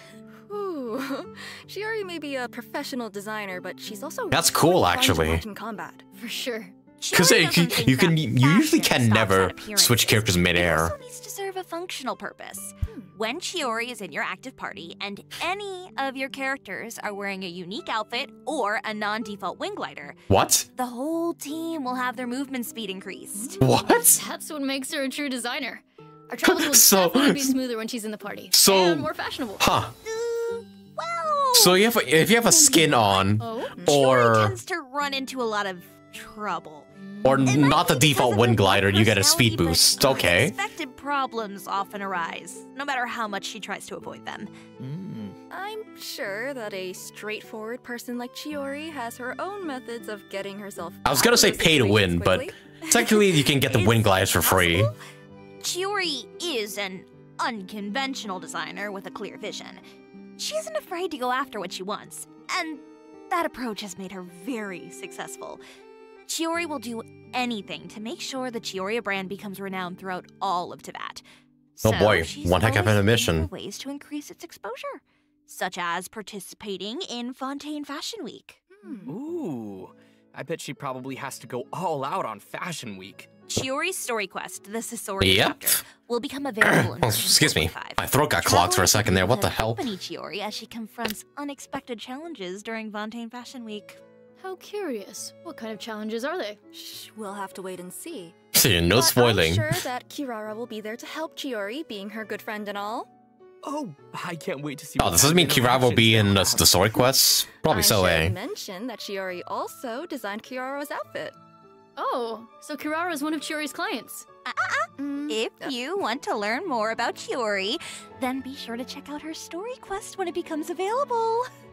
Ooh, Chiori may be a professional designer, but she's also That's really cool, actually. watch in combat. For sure. Because Chiori you, you can you usually can never switch characters It midair. also needs to serve a functional purpose. When Chiori is in your active party and any of your characters are wearing a unique outfit or a non-default wing glider, What? the whole team will have their movement speed increased. What? That's what makes her a true designer. Our travels will So- definitely be smoother when she's in the party. So- and more fashionable. Huh. Uh, well, So you have a, if you have a skin on Oh, Chiori or tends to run into a lot of trouble. Or It not the default of wind glider, you get a speed boost. Okay. Unexpected problems often arise, no matter how much she tries to avoid them. Mm. I'm sure that a straightforward person like Chiori has her own methods of getting herself. I was gonna say pay to win, situations but quickly. technically you can get the It's wind gliders for free. possible. Chiori is an unconventional designer with a clear vision. She isn't afraid to go after what she wants, and that approach has made her very successful. Chiori will do anything to make sure the Chioria brand becomes renowned throughout all of Teyvat. Oh So boy, one heck of an looking for admission. Ways to increase its exposure, such as participating in Fontaine Fashion Week. Hmm. Ooh. I bet she probably has to go all out on Fashion Week. Chiori's story quest, the Sasori Yep. chapter, will become available in Oh, Season excuse me. My throat got clogged for a second there. What the hell? Accompany Chiori as she confronts unexpected challenges during Fontaine Fashion Week. How curious. What kind of challenges are they? Shh, we'll have to wait and see. See, no But spoiling. I'm sure that Kirara will be there to help Chiori, being her good friend and all. Oh, I can't wait to see. Oh, what does this mean kind of Kira will be in the, have. the story quests? Probably I so, should eh? mention that Chiori also designed Kirara's outfit. Oh, so Kirara is one of Chiori's clients. Mm, If uh, you want to learn more about Chiori, then be sure to check out her story quest when it becomes available.